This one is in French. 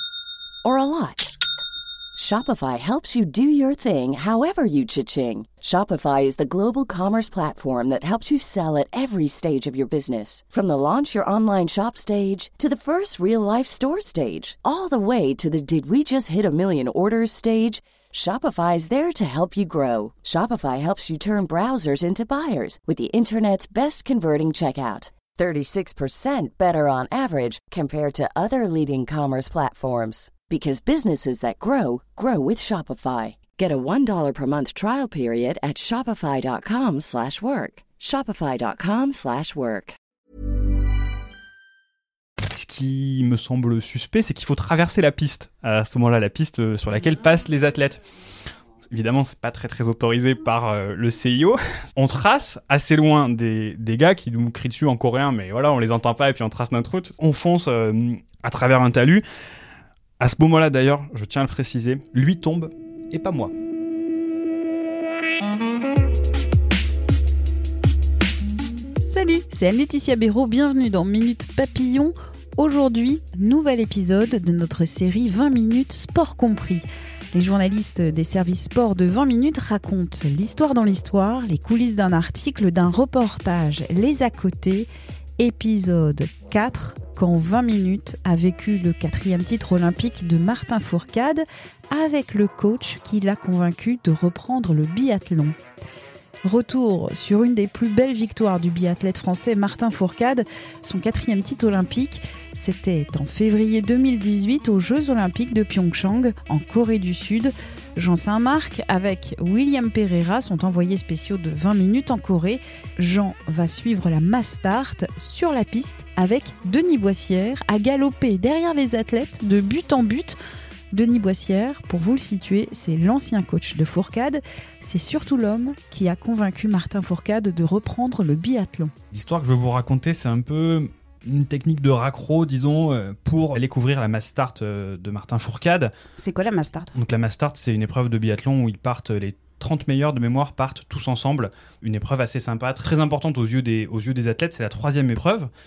or a lot? Shopify helps you do your thing however you cha-ching. Shopify is the global commerce platform that helps you sell at every stage of your business. From the launch your online shop stage to the first real life store stage, all the way to the did we just hit a million orders stage. Shopify is there to help you grow. Shopify helps you turn browsers into buyers with the internet's best converting checkout. 36% better on average compared to other leading commerce platforms because businesses that grow grow with Shopify. Get a $1 per month trial period at shopify.com/work. shopify.com/work. Ce qui me semble suspect, c'est qu'il faut traverser la piste. Euh, à ce moment-là, la piste euh, sur laquelle ah. passent les athlètes. Évidemment, c'est pas très très autorisé par euh, le CIO. On trace assez loin des, des gars qui nous crient dessus en coréen, mais voilà, on les entend pas et puis on trace notre route. On fonce euh, à travers un talus. À ce moment-là, d'ailleurs, je tiens à le préciser, lui tombe et pas moi. Salut, c'est Anne-Laetitia Béraud, bienvenue dans Minute Papillon. Aujourd'hui, nouvel épisode de notre série 20 minutes sport compris. Les journalistes des services sport de 20 minutes racontent l'histoire dans l'histoire, les coulisses d'un article, d'un reportage, les à côté. Épisode 4, quand 20 minutes a vécu le quatrième titre olympique de Martin Fourcade avec le coach qui l'a convaincu de reprendre le biathlon. Retour sur une des plus belles victoires du biathlète français Martin Fourcade, son quatrième titre olympique. C'était en février 2018 aux Jeux olympiques de Pyeongchang, en Corée du Sud. Jean Saint-Marc avec William Pereira sont envoyés spéciaux de 20 minutes en Corée. Jean va suivre la mass start sur la piste avec Denis Boissière à galoper derrière les athlètes de but en but. Denis Boissière, pour vous le situer, c'est l'ancien coach de Fourcade. C'est surtout l'homme qui a convaincu Martin Fourcade de reprendre le biathlon. L'histoire que je veux vous raconter, c'est un peu une technique de raccro, disons, euh, pour aller couvrir la mass start euh, de Martin Fourcade. C'est quoi la mass start? Donc la mass start, c'est une épreuve de biathlon où ils partent les 30 meilleurs de mémoire partent tous ensemble. Une épreuve assez sympa, très importante aux yeux des, aux yeux des athlètes. C'est la troisième épreuve,